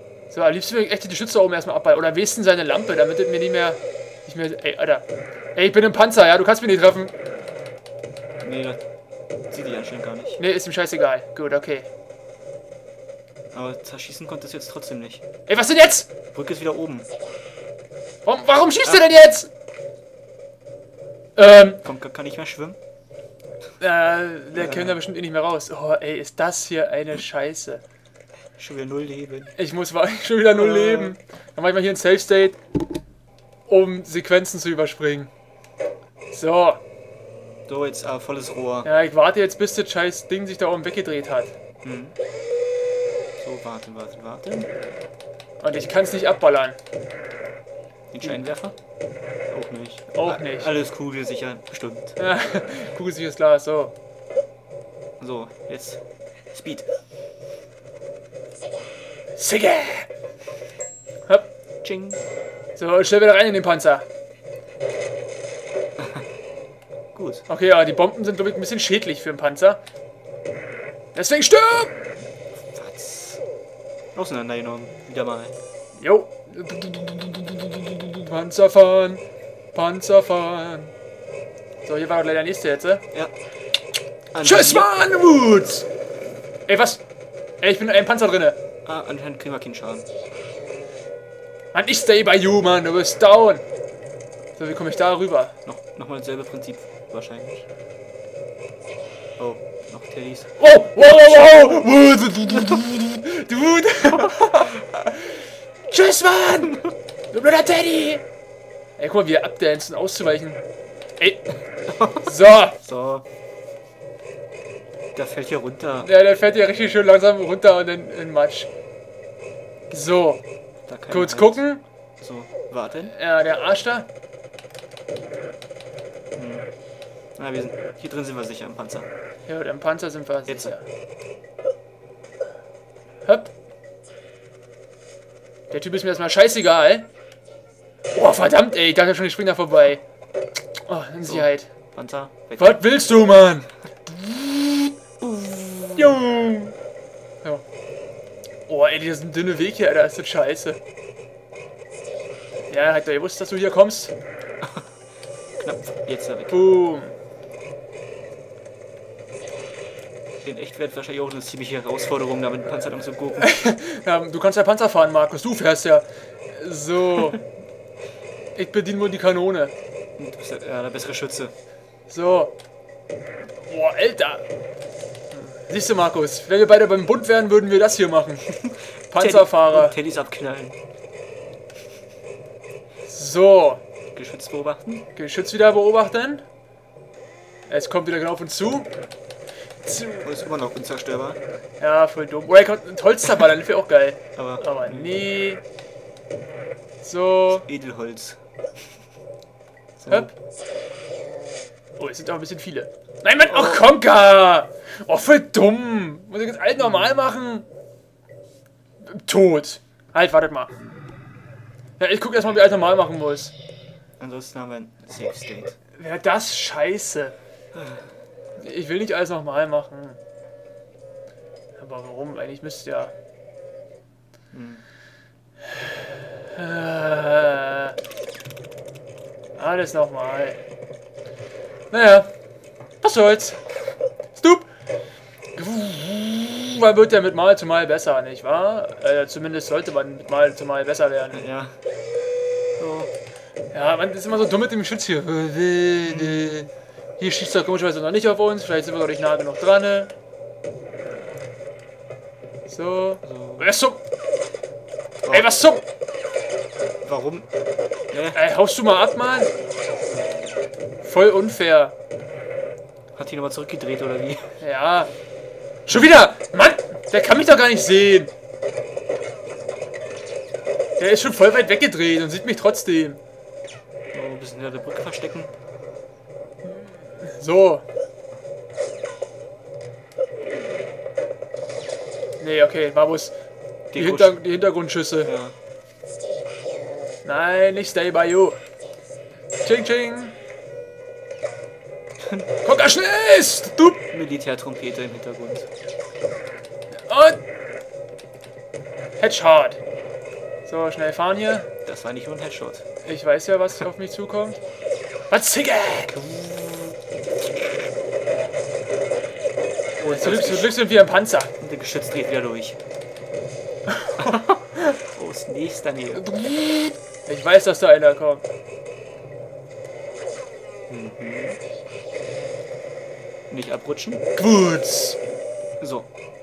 So, am liebsten würde ich echt die Schütze oben erstmal abballen. Oder wenigstens seine Lampe, damit mir nicht mehr... Nicht mehr... Ey, Alter. Ey, ich bin im Panzer, ja? Du kannst mich nicht treffen. Nee, das sieht die anscheinend gar nicht. Nee, ist ihm scheißegal. Gut, okay. Aber zerschießen konnte es jetzt trotzdem nicht. Ey, was denn jetzt? Brücke ist wieder oben. Warum, warum schießt er denn jetzt? Ähm, Komm, kann, ich mehr schwimmen? äh, der käme da bestimmt eh nicht mehr raus. Oh, ey, ist das hier eine Scheiße. Schon wieder null Leben. Ich muss schon wieder null Äh. leben. Dann mach ich mal hier ein Safe State, um Sequenzen zu überspringen. So, So, jetzt ah, volles Rohr. ja, ich warte jetzt, bis das scheiß Ding sich da oben weggedreht hat. Hm. So, warten, warten, warten. Und ich kann es nicht abballern. Den Scheinwerfer? Auch nicht. Auch nicht. Alles kugelsicher, bestimmt. Ja, Kugelsicheres Glas, so. So, jetzt Speed. Sigge! Hopp. Ching. So, schnell wieder rein in den Panzer. Gut. Okay, ja, die Bomben sind, glaube ich, ein bisschen schädlich für den Panzer. Deswegen stirb! Was? Auseinandergenommen. Wieder mal. Jo. Panzer fahren. Panzer fahren. So, hier war doch leider der nächste jetzt. äh. Ja. Tschüss, Mann, Woods! Ey, was? Ey, ich bin in einem Panzer drinne. Ah, anscheinend kriegen wir keinen Schaden. Mann, ich stay by you, Mann, du bist down. So, wie komme ich da rüber? Noch, nochmal dasselbe Prinzip, wahrscheinlich. Oh, Noch Teddys. Oh, wow, wow, wow. Dude. Tschüss, Mann. Du blöder Teddy. Ey, guck mal, wie er abdancen, auszuweichen. Ey. So. So. Der fällt hier runter. Ja, der fährt hier richtig schön langsam runter und in, in Matsch. So. Kurz halt- gucken. So, warten. Ja, der Arsch da. Na, wir sind, hier drin sind wir sicher im Panzer. Ja, im Panzer sind wir Jetzt. sicher. Hopp. Der Typ ist mir erstmal scheißegal. Oh, verdammt, ey. Ich dachte schon, ich spring da vorbei. Oh, in Sicherheit. Panzer, weg. Was willst du, Mann? Jo. Ja. Oh, ey, dieser dünne Weg hier, Alter, ist das scheiße. Ja, hat er gewusst, dass du hier kommst? Knapp, jetzt ist er weg. Boom. In echt wird wahrscheinlich auch eine ziemliche Herausforderung, da mit dem Panzer lang zu gucken. Ja, du kannst ja Panzer fahren, Markus. Du fährst ja. So. Ich bediene nur die Kanone. Du bist ja der bessere Schütze. So. Boah, Alter. Siehst du, Markus, wenn wir beide beim Bund wären, würden wir das hier machen. Panzerfahrer. Teddys abknallen. So. Geschütz beobachten. Geschütz wieder beobachten. Es kommt wieder genau auf uns zu. Und ist immer noch unzerstörbar. Ja, voll dumm. Oder er kommt ein Holztaball, das wäre auch geil. Aber Aber nee. So. Edelholz. So. Hopp. Oh, es sind auch ein bisschen viele. Nein, Mann, ach, Konka! Oh, voll dumm. Muss ich jetzt alt normal machen? Tot. Halt, wartet mal. Ja, ich guck erstmal, wie alt normal machen muss. Ansonsten haben wir ein Safe State. Wäre das scheiße. Ich will nicht alles nochmal machen. Aber warum? Eigentlich müsste ja. Äh, alles nochmal. Naja, was soll's. Stup. Man wird ja mit Mal zu Mal besser, nicht wahr? Äh, zumindest sollte man mit Mal zu Mal besser werden. Ja. So. Ja, man ist immer so dumm mit dem Schutz hier. Hier schießt er komischerweise noch nicht auf uns. Vielleicht sind wir noch nicht nah genug dran. ne? So. Was zum? Ey, was zum? Warum? Ey, haust du mal ab, Mann? Voll unfair. Hat die nochmal zurückgedreht oder wie? Ja. Schon wieder! Mann! Der kann mich doch gar nicht sehen. Der ist schon voll weit weggedreht und sieht mich trotzdem. So, ein bisschen hinter der Brücke verstecken. So. Nee, okay, Babus. Die, Den Hinter die Hintergrundschüsse. Ja. Nein, nicht stay by you. Ching, ching. Guck, er schnellst! Du! Militärtrompete im Hintergrund. Und. Headshot. So, schnell fahren hier. Das war nicht nur ein Headshot. Ich weiß ja, was auf mich zukommt. Was Zicke! Oh, Zum Glück, zum Glück sind wir im Panzer. Und der Geschütz dreht wieder durch. Aus nächster Nähe. Ich weiß, dass da einer kommt. Nicht abrutschen. Gut. So.